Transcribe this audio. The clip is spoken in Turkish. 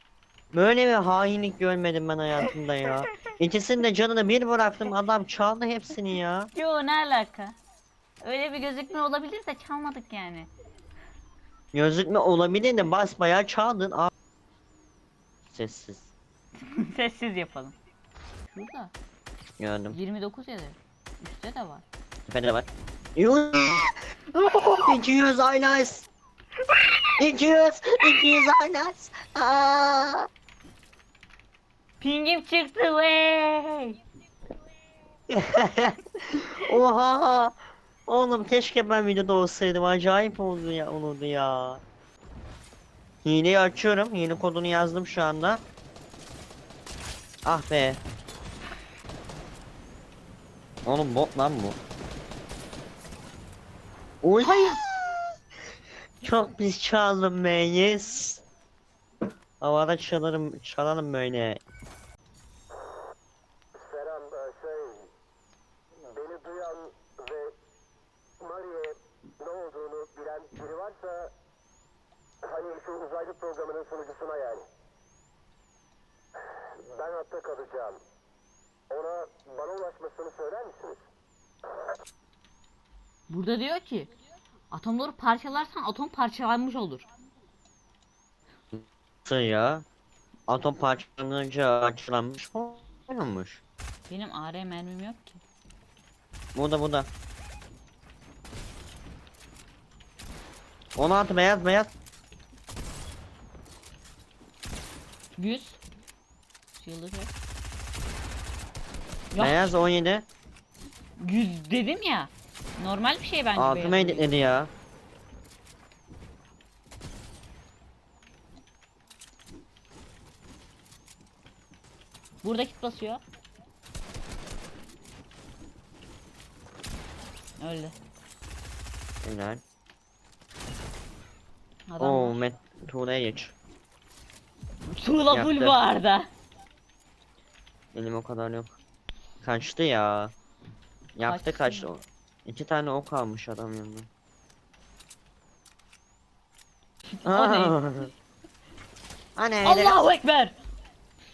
Böyle bir hainlik görmedim ben hayatımda ya. İkisinin de canını bir bıraktım adam çaldı hepsini ya. Yo ne alaka? Öyle bir gözükme olabilir de çalmadık yani. Gözükme olabilir de basbayağı çaldın. Aa. Sessiz. Sessiz yapalım. Şurada Gördüm. 29 yazıyor. Üstte de var. Tepede de var. Yuh! 200 aynas. 200 200 aynas. Aa! Pingim çıktı wey. Oha! Oğlum keşke ben videoda olsaydım. Acayip oldu ya olurdu ya. Hileyi açıyorum. Hile kodunu yazdım şu anda. Ah be. Oğlum bot lan bu. Uy. Hayır. Çok be yes. Havada çalarım çalalım böyle. Selam, şey... Beni duyan ve Mari'ye ne olduğunu bilen biri varsa... Hani şu uzaylı programının sunucusuna yani. Ben hatta kalacağım. Ona bana ulaşmasını söyler misiniz? Burada diyor ki atomları parçalarsan atom parçalanmış olur. Nasıl ya? atom parçalanınca açılanmış olmuş. Benim AR mermim yok ki. Bu da bu da. 16 beyaz beyaz. 100. Shield'ı çek. Ya Beyaz 17. 100 dedim ya. Normal bir şey bence. Altıma beyaz. editledi ya. Burada kit basıyor. Öldü. Helal. Adam Oo Met Tuğla'ya geç. Tuğla full bu arada. Benim o kadar yok. Kaçtı ya. Yaktı Kaçtı kaçtı. mı? İki tane ok almış adam yanında. O ne? Anne. Allahu Ekber.